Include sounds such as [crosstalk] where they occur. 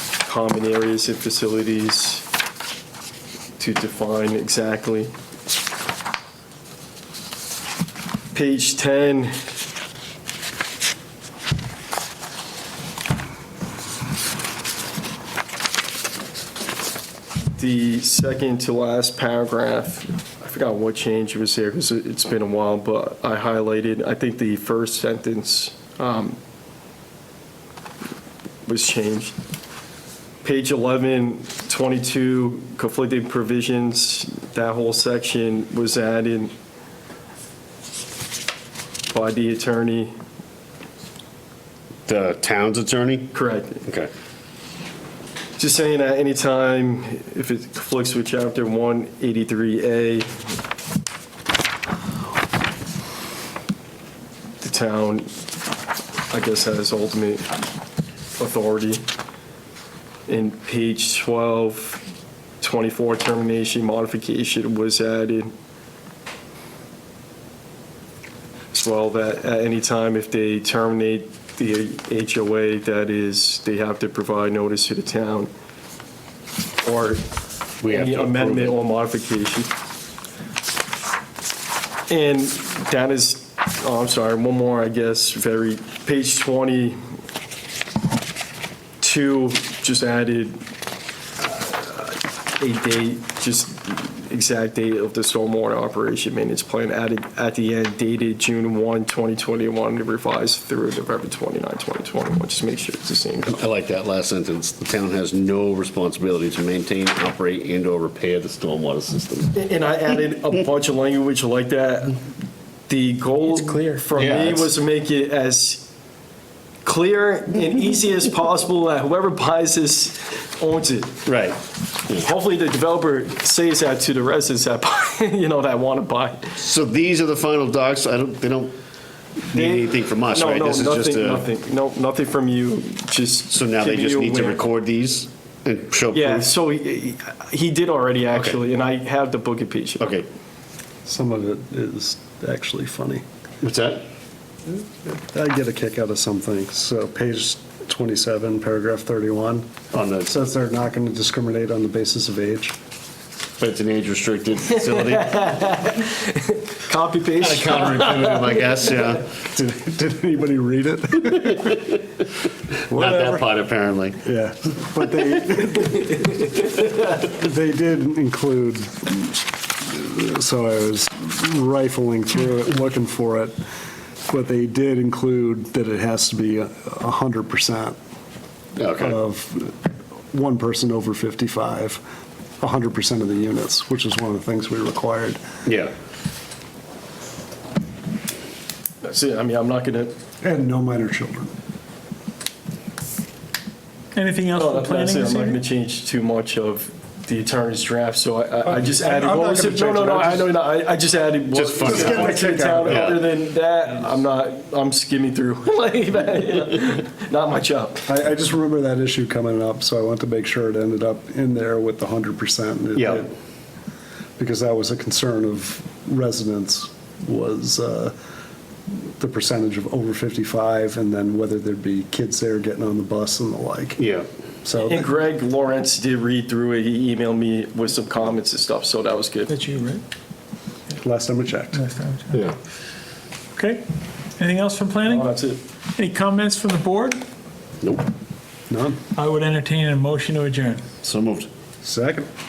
common areas and facilities to define exactly. Page 10, the second to last paragraph, I forgot what change was there, because it's been a while, but I highlighted, I think the first sentence um, was changed. Page 11, 22, conflicting provisions, that whole section was added by the attorney, The town's attorney? correct, Okay. Just saying that anytime, if it conflicts with chapter 183A, the town, I guess, has ultimate authority. In page 12, 24 termination modification was added. As well, that at any time if they terminate the HOA, that is, they have to provide notice to the town or We have any to approve amendment it. or modification. And that is, oh, I'm sorry, one more, I guess, very, page 22, just added uh, a date, just exact date of the stormwater operation maintenance plan added at the end dated June 1, 2021, revised through November 29, 2021, just make sure it's the same. I like that last sentence. The town has no responsibility to maintain, operate, and/or repair the stormwater system. And I added a bunch of language like that. The goal for Yeah, me it's- was to make it as clear and easy as possible that whoever buys this owns it. Right. Hopefully, the developer says that to the residents that, buy- [laughs] you know, that want to buy. So these are the final docs. I don't, they don't need anything from us, No, right? no, This is just nothing- a- Nothing, no, nothing from you, just. So now they giving just you need to where- record these and show Yeah, proof? so he he did already, actually, and I have the book and page. Okay. Some of it is actually funny. What's that? I get a kick out of some things. So page 27, paragraph 31, On it the, says they're not going to discriminate on the basis of age. [laughs] but it's an [laughs] age-restricted facility? Copy paste. Counterintuitive, I guess, yeah. Did did anybody read it? Not Whatever. that part, apparently. Yeah, but they, they did include, so I was rifling through it, looking for it, but they did include that it has to be a 100% Okay. Um, of one person over 55, 100% of the units, which is one of the things we required. Yeah. That's it, I mean, I'm not going to And no minor children. Anything else No, that- Oh, for that's planning it. this I'm not going to evening? change too much of the attorney's draft, so I- I, I just I'm- added, I'm what not was gonna it? No, change no, it. no, I'm I know, you're not. I, I just added. what- Just fun Just getting my kick to out town. of it. Other Yeah. than that, I'm not, I'm skimming through, [laughs] like, that, yeah. not my job. I, I just remember that issue coming up, so I want to make sure it ended up in there with the 100%. and it Yeah. did. Because that was a concern of residents, was uh, the percentage of over 55, and then whether there'd be kids there getting on the bus and the like. Yeah. So, And Greg Lawrence did read through it, he emailed me with some comments and stuff, so that was good. That's you, right? last time we checked. Last time. Yeah. Okay. Anything else from Oh, planning? That's it. Any comments from the board? Nope. None? I would entertain a motion to adjourn. So moved. Second.